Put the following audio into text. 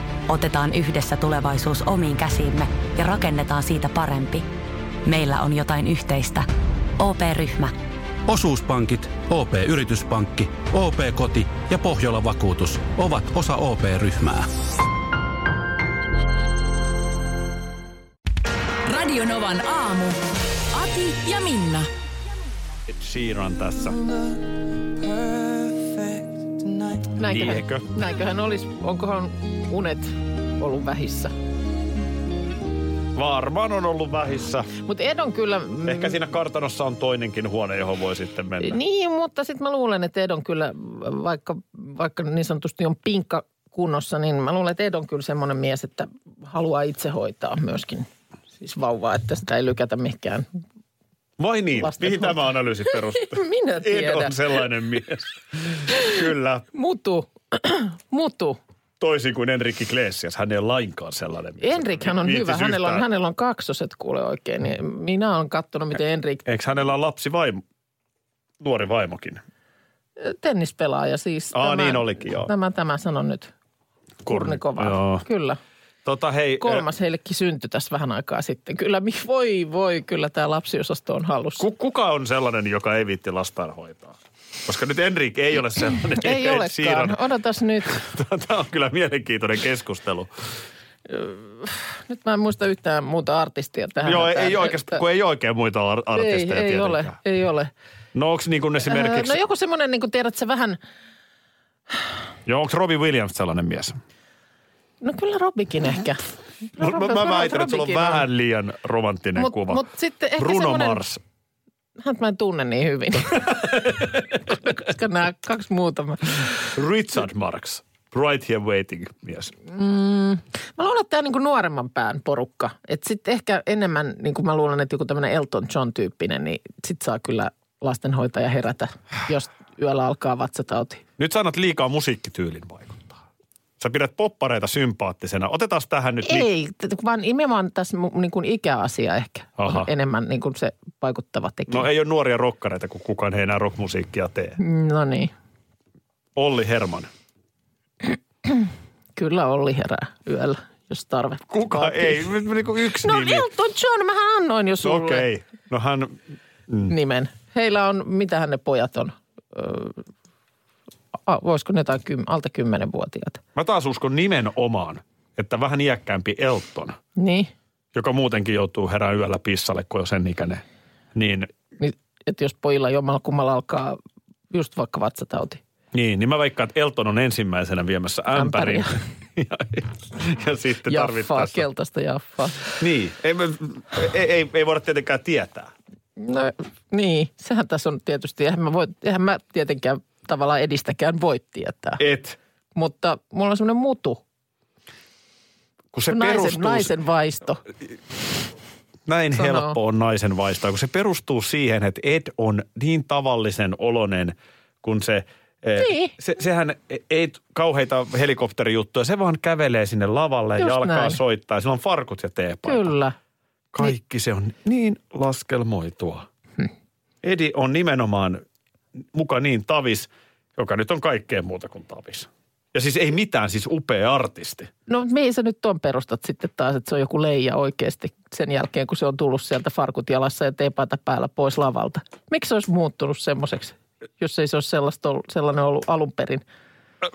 Otetaan yhdessä tulevaisuus omiin käsiimme ja rakennetaan siitä parempi. Meillä on jotain yhteistä. OP-ryhmä. Osuuspankit, OP-yrityspankki, OP-koti ja Pohjola-vakuutus ovat osa OP-ryhmää. Radionovan aamu. Ati ja Minna. Ed Sheeran tässä. Näinköhän, Liekö? näinköhän olisi, onkohan unet ollut vähissä. Varmaan on ollut vähissä. Mutta Ed on kyllä... mm, Ehkä siinä kartanossa on toinenkin huone, johon voi sitten mennä. Niin, mutta sitten mä luulen, että Ed on kyllä, vaikka, vaikka niin sanotusti on pinkka kunnossa, niin mä luulen, että Ed on kyllä semmoinen mies, että haluaa itse hoitaa myöskin siis vauvaa, että sitä ei lykätä mihinkään. Vai niin? Lasten Mihin tämä analyysi perustuu? Minä Ed tiedän. on sellainen mies. Kyllä, Mutu. Mutu. toisin kuin Enrik Iglesias. Hän ei ole lainkaan sellainen mies. Enrik, hän on Mietis hyvä. Hänellä on, yhtään. hänellä on kaksoset kuule oikein. Niin Minä olen katsonut, miten Enrik, Eikö hänellä ole lapsi vaimo? Nuori vaimokin. tennispelaaja siis. Aa, niin olikin, joo. Tämä, tämä sanon nyt. Kurnikova. Joo. Kyllä. Tota hei, Kolmas heillekin syntyi tässä vähän aikaa sitten. Kyllä, mi- voi voi, kyllä tämä lapsiosasto on halussa. Ku, kuka on sellainen, joka ei viitti lastaan hoitaa? Koska nyt Enrik ei ole sellainen. ei eikä Ed Sheeran. olekaan. Odotas nyt. Tämä on kyllä mielenkiintoinen keskustelu. Nyt mä en muista yhtään muuta artistia tähän. Joo, ei, hätään. ei oikeastaan, kun ei oikein muita ar- artisteja Äh, ei, ei tietenkään. ole, ei ole. No onko niin kuin esimerkiksi, Öö, No joku semmoinen, niin kuin tiedät sä vähän, joo, onko Robbie Williams sellainen mies? no kyllä Robikin ehkä. No, mä, Rob- mä Rob- väitän, että sulla on Robikin vähän liian romanttinen Mut- kuva. mut sitten ehkä Bruno semmonen- Mars. Häntä mä en tunne niin hyvin. Koska nämä kaksi muutama. Richard Marx. Right here waiting mies. Mä luulen, että tämä on niin nuoremman pään porukka. Että sitten ehkä enemmän, niin kuin mä luulen, että joku tämmöinen Elton John-tyyppinen, niin sit saa kyllä lastenhoitaja herätä, jos yöllä alkaa vatsatauti. Nyt sä annat liikaa musiikkityylin vaikuttaa. Sä pidät poppareita sympaattisena. Otetaan tähän nyt... li- Ei, Niin t- t- vaan nimenomaan tässä mu- niin kuin ikäasia ehkä Aha. Aha. on enemmän niin kuin se vaikuttava tekijä. No ei ole nuoria rokkareita, kun kukaan ei enää rockmusiikkia tee. no niin, Olli Herman. kyllä Olli herää yöllä, jos tarve. Kuka vaatii. ei? Nyt niin kuin yksi No nimi. Elton John, mähän annoin jo sulle Okei. Okay. No hän... nimen. Heillä on, mitähän ne pojat on? Öö, a- voisiko ne jotain kym, alta kymmenenvuotiaita? Mä taas uskon nimenomaan, että vähän iäkkäämpi Elton, Niin. joka muutenkin joutuu herään yöllä pissalle, kun on sen ikäinen, niin, niin että jos pojilla jommalla kummalla alkaa just vaikka vatsatauti. niin, niin mä veikkaan, että Elton on ensimmäisenä viemässä ämpärin. ja, ja sitten Jaffaa, tarvittaessa. keltaista jaffaa. Niin, ei, me- ei, ei, ei voida tietenkään tietää. No niin, sehän tässä on tietysti, eihän mä, voi, eihän mä tietenkään tavallaan edistäkään voi tietää. Et, Mutta mulla on semmoinen mutu, kun se naisen, perustuu... naisen vaisto. Näin sanoo. helppo on naisen vaistaa, kun se perustuu siihen, että Ed on niin tavallisen olonen, kun se... eh, Niin. Se, sehän ei t- kauheita helikopterijuttuja, se vaan kävelee sinne lavalle Just ja alkaa näin. soittaa. Sillä on farkut ja teepaita. Kyllä. Kaikki se on niin laskelmoitua. Hm. Edi on nimenomaan muka niin tavis, joka nyt on kaikkea muuta kuin tavis. Ja siis ei mitään, siis upea artisti. No mihin sä nyt ton perustat sitten taas, että se on joku leija oikeasti sen jälkeen, kun se on tullut sieltä farkut jalassa ja teepaita päällä pois lavalta. Miksi se olisi muuttunut semmoiseksi, jos ei se olisi sellaista ollut, sellainen ollut alun perin?